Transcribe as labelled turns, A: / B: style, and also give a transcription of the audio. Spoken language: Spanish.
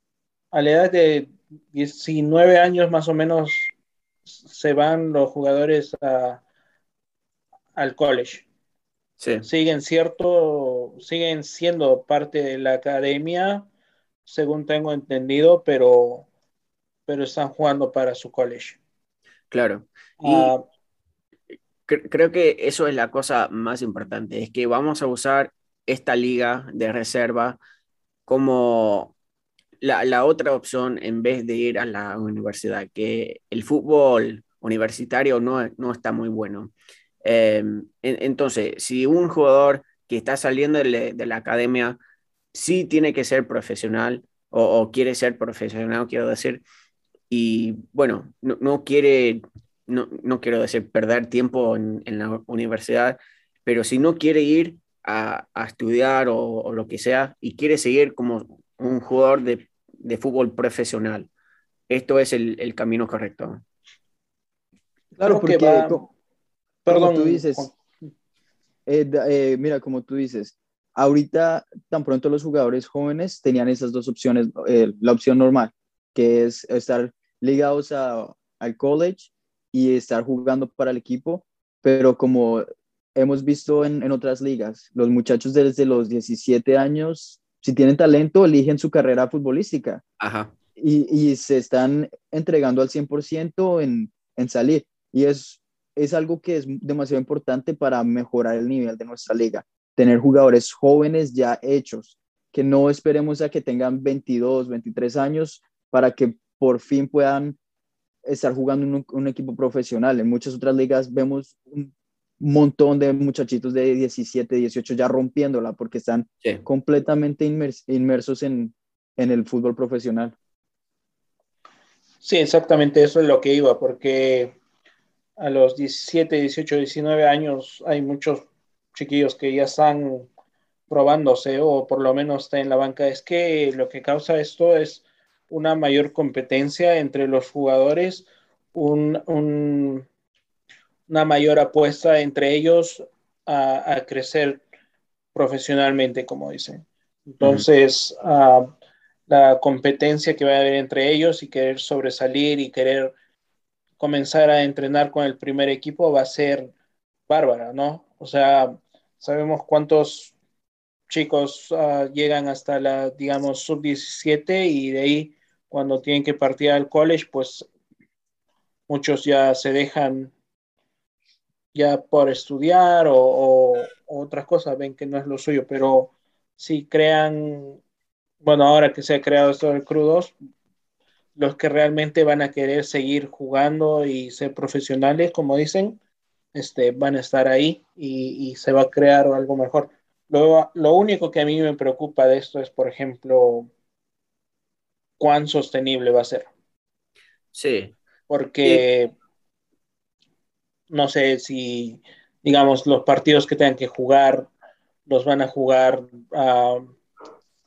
A: a la edad de 19 años más o menos se van los jugadores a, al college sí. siguen cierto, siguen siendo parte de la academia, según tengo entendido, pero, pero están jugando para su college.
B: Claro. Y uh, cre creo que eso es la cosa más importante, es que vamos a usar esta liga de reserva como la, la, otra opción en vez de ir a la universidad, que el fútbol universitario no, no está muy bueno. Eh, entonces, si un jugador que está saliendo de, de, la academia sí tiene que ser profesional o, o quiere ser profesional, quiero decir, y bueno, no, no, quiere, no, no quiero decir perder tiempo en, en, la universidad, pero si no quiere ir a, a estudiar o, o, lo que sea y quiere seguir como un jugador de, de fútbol profesional, esto es el, el camino correcto.
C: Claro, porque va... como, Perdón, tú dices, eh, eh, mira, como tú dices, ahorita tan pronto los jugadores jóvenes tenían esas dos opciones, eh, la opción normal, que es estar ligados a, al college y estar jugando para el equipo, pero como hemos visto en, en, otras ligas, los muchachos desde los 17 años, si tienen talento, eligen su carrera futbolística.
B: Ajá.
C: Y, y se están entregando al 100% en, en salir. Y es, es algo que es demasiado importante para mejorar el nivel de nuestra liga. Tener jugadores jóvenes ya hechos, que no esperemos a que tengan 22, 23 años para que por fin puedan estar jugando en un, un, equipo profesional. En muchas otras ligas vemos un montón de muchachitos de 17, 18 ya rompiéndola porque están sí. completamente inmers inmersos en, en el fútbol profesional.
A: Sí, exactamente eso es lo que iba, porque a los 17, 18, 19 años hay muchos chiquillos que ya están probándose o por lo menos está en la banca. Es que lo que causa esto es una mayor competencia entre los jugadores, un, un, una mayor apuesta entre ellos a, a, crecer profesionalmente, como dicen. Entonces, uh -huh. uh, la competencia que va a haber entre ellos y querer sobresalir y querer comenzar a entrenar con el primer equipo va a ser bárbara, ¿no? O sea, sabemos cuántos chicos uh, llegan hasta la, digamos, sub-17 y de ahí cuando tienen que partir al college, pues muchos ya se dejan ya por estudiar o, o, o, otras cosas, ven que no es lo suyo, pero si crean, bueno, ahora que se ha creado esto del crudos, los que realmente van a querer seguir jugando y ser profesionales, como dicen, este, van a estar ahí y, y se va a crear algo mejor. Lo, lo único que a mí me preocupa de esto es, por ejemplo, cuán sostenible va a ser.
B: Sí.
A: Porque sí. no sé si, digamos, los partidos que tengan que jugar los van a jugar, uh,